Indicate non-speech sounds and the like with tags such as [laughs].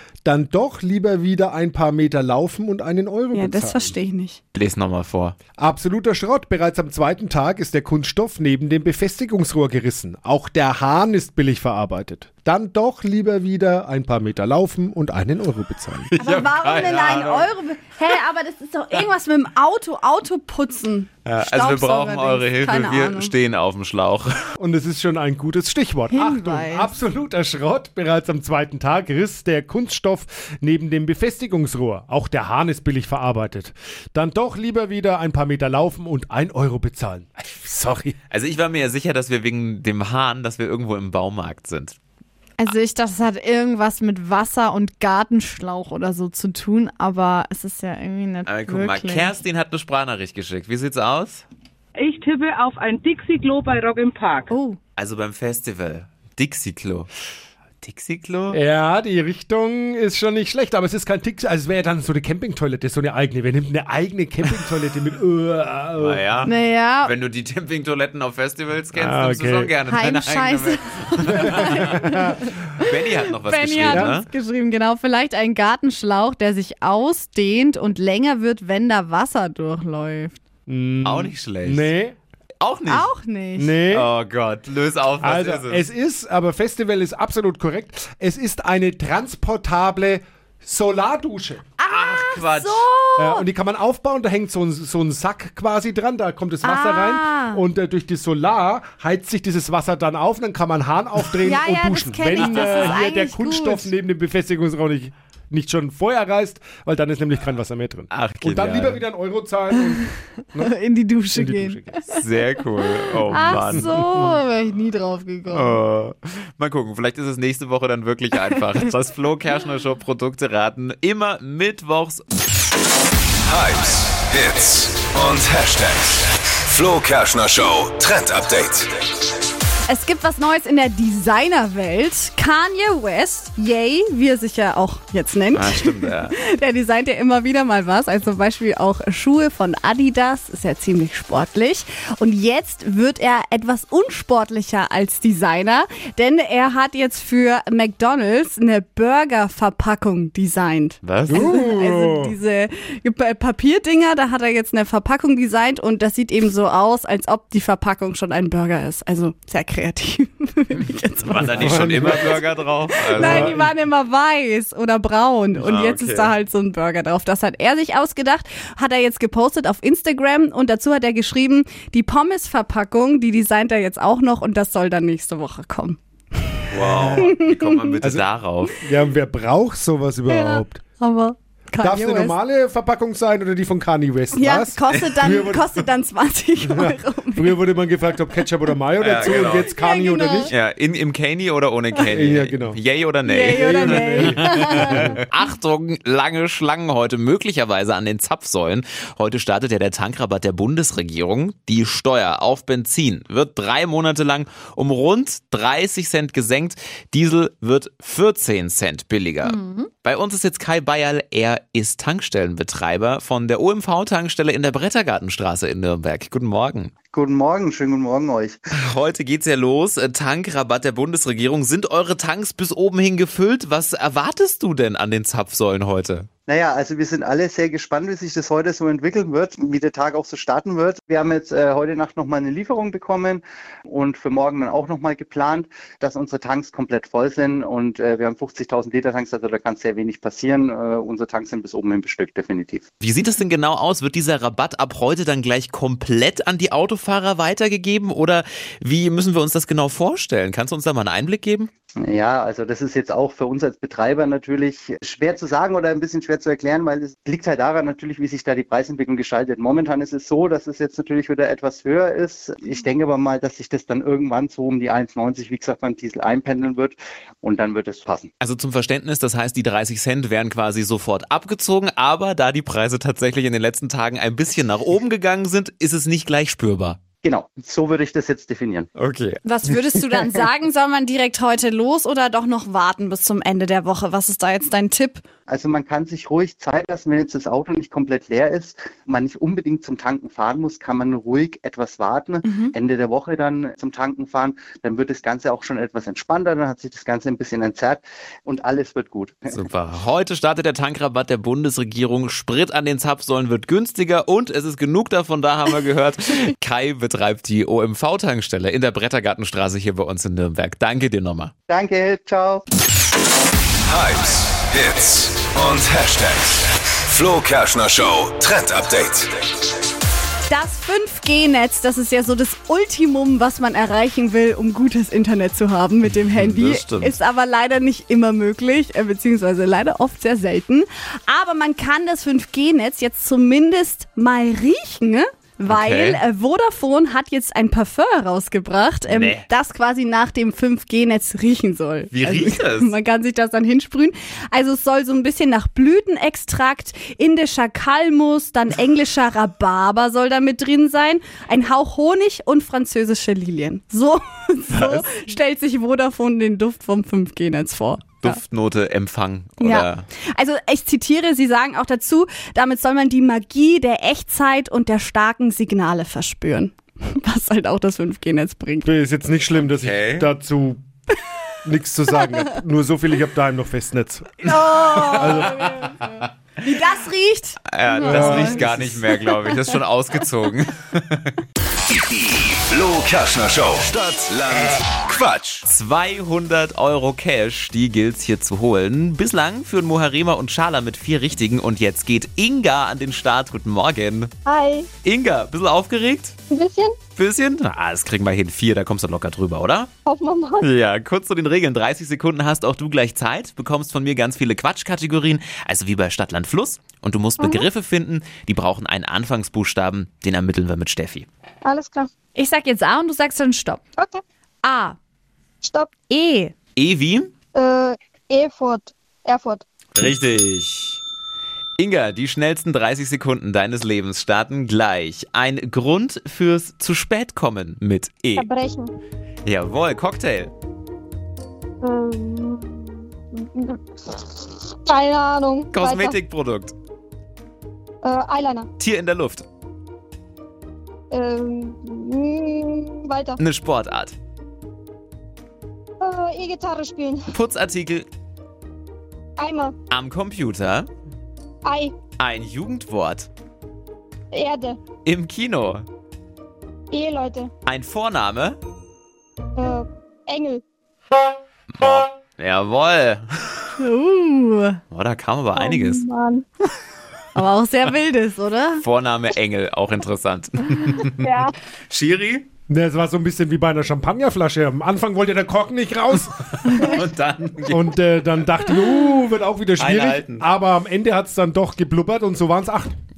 dann doch lieber wieder ein paar Meter laufen und einen Euro Ja, bezahlen. das verstehe ich nicht. Lies nochmal vor. Absoluter Schrott. Bereits am zweiten Tag ist der Kunststoff neben dem Befestigungsrohr gerissen. Auch der Hahn ist billig verarbeitet. Dann doch lieber wieder ein paar Meter laufen und einen Euro bezahlen. Aber warum denn ein Euro? Hä, aber das ist doch irgendwas mit dem Auto, Auto putzen. also wir brauchen Staubsaugerdings. eure Hilfe. Keine wir Ahnung. stehen auf dem Schlauch. [laughs] Und es ist schon ein gutes Stichwort. Hinweis. Achtung, absoluter Schrott. Bereits am zweiten Tag riss der Kunststoff neben dem Befestigungsrohr. Auch der Hahn ist billig verarbeitet. Dann doch lieber wieder ein paar Meter laufen und ein Euro bezahlen. Sorry. Also ich war mir ja sicher, dass wir wegen dem Hahn, dass wir irgendwo im Baumarkt sind. Also ich dachte, es hat irgendwas mit Wasser und Gartenschlauch oder so zu tun, aber es ist ja irgendwie nicht Aber guck mal, wirklich. Kerstin hat eine Sprachnachricht geschickt. Wie sieht's aus? Ich tippe auf ein Dixie-Klo bei Rock im Park. oh, Also beim Festival. Dixie-Klo. Dixie-Klo? Ja, die Richtung ist schon nicht schlecht, aber es ist kein Tick. Also es wäre ja dann so eine Campingtoilette, so eine eigene. Wer nimmt eine eigene Campingtoilette mit? Äh, äh, Naja. naja, Ah Wenn du die Campingtoiletten auf Festivals kennst, Ah, nimmst du okay. schon gerne deine Heimscheiße. eigene. Benny hat noch was Benny geschrieben, hat ne? uns geschrieben, genau. Vielleicht ein Gartenschlauch, der sich ausdehnt und länger wird, wenn da Wasser durchläuft. Auch nicht schlecht. nee, Auch nicht. Auch nicht. nee. Oh Gott, löse auf, was also Ah, ist es ist, aber Festival ist absolut korrekt. Es ist eine transportable Solardusche. Ach Quatsch. Ja, Oh. und die kann man aufbauen, da hängt so ein, so ein Sack quasi dran, da kommt das Wasser Ah. rein und äh, durch die Solar heizt sich dieses Wasser dann auf und dann kann man Hahn aufdrehen Ja, und ja, das duschen. kenn ich, Wenn das äh, hier ist der eigentlich Kunststoff gut. neben dem Befestigungsraum nicht, nicht schon vorher reißt, weil dann ist nämlich kein Wasser mehr drin. Ach, und dann genial. lieber wieder einen Euro zahlen und In die Dusche in die gehen. Dusche gehen. Sehr cool. Oh Ach Mann. so, wäre ich nie drauf gekommen. Äh, Mal gucken, vielleicht ist es nächste Woche dann wirklich [laughs] einfach. Das Flo Kerschner Show Produkte raten immer mittwochs Hypes, Hits und Hashtags. Flo Kerschner Show Trend Update. Oh. Es gibt was Neues in der Designerwelt. Kanye West, yay, wie er sich ja auch jetzt nennt. Ah, stimmt, ja. Der designt ja immer wieder mal was, also zum Beispiel auch Schuhe von Adidas, ist ja ziemlich sportlich. Und jetzt wird er etwas unsportlicher als Designer, denn er hat jetzt für McDonald's eine Burger-Verpackung designt. Was? Also diese Pa- Papierdinger, da hat er jetzt eine Verpackung designt und das sieht eben so aus, als ob die Verpackung schon ein Burger ist. Also sehr kreativ, [laughs] würde ich jetzt mal War da nicht schon immer Burger drauf? Also, Nein, die waren immer weiß oder braun. Und Ah, jetzt okay. ist da halt so ein Burger drauf. Das hat er sich ausgedacht, hat er jetzt gepostet auf Instagram und dazu hat er geschrieben, die Pommes-Verpackung, die designt er jetzt auch noch und das soll dann nächste Woche kommen. Wow, wie kommt man bitte Also darauf? Ja, wer braucht sowas überhaupt? Aber Kanye Darf es eine West. normale Verpackung sein oder die von Kanye West? Ja, Was? kostet Früher dann, wurde- kostet dann 20 Euro. Früher wurde man gefragt, ob Ketchup oder Mayo Ja, dazu genau. und jetzt Kanye Ja, oder genau. nicht. Ja, in, im Caney oder ohne Caney? Ja, genau. Yay oder nay? Yay oder nay? Achtung, lange Schlangen heute möglicherweise an den Zapfsäulen. Heute startet ja der Tankrabatt der Bundesregierung. Die Steuer auf Benzin wird drei Monate lang um rund 30 Cent gesenkt. Diesel wird 14 Cent billiger. Bei uns ist jetzt Kai Bayerl. Er ist Tankstellenbetreiber von der OMV-Tankstelle in der Brettergartenstraße in Nürnberg. Guten Morgen. Guten Morgen, schönen guten Morgen euch. Heute geht's ja los. Äh, Tankrabatt der Bundesregierung. Sind eure Tanks bis oben hin gefüllt? Was erwartest du denn an den Zapfsäulen heute? Naja, also wir sind alle sehr gespannt, wie sich das heute so entwickeln wird, wie der Tag auch so starten wird. Wir haben jetzt äh, heute Nacht nochmal eine Lieferung bekommen und für morgen dann auch nochmal geplant, dass unsere Tanks komplett voll sind und äh, wir haben 50.000 Liter Tanks, also da kann sehr wenig passieren. Äh, unsere Tanks sind bis oben hin bestückt, definitiv. Wie sieht es denn genau aus? Wird dieser Rabatt ab heute dann gleich komplett an die Autofahrer weitergegeben oder wie müssen wir uns das genau vorstellen? Kannst du uns da mal einen Einblick geben? Ja, also das ist jetzt auch für uns als Betreiber natürlich schwer zu sagen oder ein bisschen schwer zu erklären, weil es liegt halt daran natürlich, wie sich da die Preisentwicklung gestaltet. Momentan ist es so, dass es jetzt natürlich wieder etwas höher ist. Ich denke aber mal, dass sich das dann irgendwann so um die 1,90, wie gesagt, beim Diesel einpendeln wird und dann wird es passen. Also zum Verständnis, das heißt, die 30 Cent wären quasi sofort abgezogen, aber da die Preise tatsächlich in den letzten Tagen ein bisschen nach oben gegangen sind, ist es nicht gleich spürbar. Genau, so würde ich das jetzt definieren. Okay. Was würdest du dann sagen? Soll man direkt heute los oder doch noch warten bis zum Ende der Woche? Was ist da jetzt dein Tipp? Also man kann sich ruhig Zeit lassen, wenn jetzt das Auto nicht komplett leer ist, man nicht unbedingt zum Tanken fahren muss, kann man ruhig etwas warten, Ende der Woche dann zum Tanken fahren, dann wird das Ganze auch schon etwas entspannter, dann hat sich das Ganze ein bisschen entzerrt und alles wird gut. Super. Heute startet der Tankrabatt der Bundesregierung. Sprit an den Zapfsäulen wird günstiger und es ist genug davon da, haben wir [laughs] gehört. Kai betreibt die OMV-Tankstelle in der Brettergartenstraße hier bei uns in Nürnberg. Danke dir nochmal. Danke, ciao. Hypes, Hits und Hashtags. Flo Kerschner Show Trend Update. Das 5G-Netz, das ist ja so das Ultimum, was man erreichen will, um gutes Internet zu haben mit dem Handy. [laughs] Das stimmt. Ist aber leider nicht immer möglich, äh, beziehungsweise leider oft sehr selten. Aber man kann das 5G-Netz jetzt zumindest mal riechen. ne? weil Okay. äh, Vodafone hat jetzt ein Parfum rausgebracht, ähm, Nee. das quasi nach dem 5G-Netz riechen soll. Wie [laughs] riecht es? Also Man kann sich das dann hinsprühen. Also es soll so ein bisschen nach Blütenextrakt, indischer [laughs] Kalmus, dann englischer Rhabarber soll da mit drin sein, ein Hauch Honig und französische Lilien. So, [laughs] so stellt sich Vodafone den Duft vom 5G-Netz vor. Ja. Duftnote, Empfang oder Also ich zitiere, Sie sagen auch dazu, damit soll man die Magie der Echtzeit und der starken Signale verspüren. [laughs] Was halt auch das 5G-Netz bringt. Ist jetzt nicht schlimm, dass Okay. ich dazu [laughs] nichts zu sagen habe. Nur so viel, ich habe daheim noch Festnetz. Wie das riecht? ja, Äh, das riecht gar nicht mehr, glaube ich. Das ist schon [laughs] ausgezogen. Flo Kerschner Show. Stadt, Land, Quatsch. 200 Euro Cash, die gilt's hier zu holen. Bislang führen Moharema und Schala mit vier Richtigen und jetzt geht Inga an den Start. Guten Morgen. Hi, Inga, bisschen aufgeregt? ein bisschen? Bisschen? Ah, das kriegen wir hin. Vier, da kommst du locker drüber, oder? Hoffen wir mal. Ja, kurz zu den Regeln. 30 Sekunden hast auch du gleich Zeit, bekommst von mir ganz viele Quatschkategorien, also wie bei Stadtland Fluss. Und du musst Begriffe finden, die brauchen einen Anfangsbuchstaben, den ermitteln wir mit Steffi. Alles klar. Ich sag jetzt A und du sagst dann Stopp. Okay, A, stopp. E, E wie? Äh, Erfurt. Erfurt. Richtig. Inga, die schnellsten 30 Sekunden deines Lebens starten gleich. Ein Grund fürs zu spät kommen mit E. Verbrechen. Jawohl, Cocktail. Ähm, keine Ahnung. Kosmetikprodukt. Weiter. Äh, Eyeliner. Tier in der Luft. Ähm, mm, weiter. Eine Sportart. Äh, E-Gitarre spielen. Putzartikel Eimer. am Computer. Ei. Ein Jugendwort. Erde. Im Kino. Eheleute. Ein Vorname. Äh, Engel. Jawohl. U. Oh, da kam aber einiges. Oh Mann. Aber auch sehr wildes, oder? Vorname Engel, auch interessant. Ja. Schiri. Das war so ein bisschen wie bei einer Champagnerflasche. Am Anfang wollte der Korken nicht [laughs] raus. Und dann. Und äh, dann dachte ich, uh, wird auch wieder schwierig. Einhalten. Aber am Ende hat es dann doch geblubbert und so waren es acht.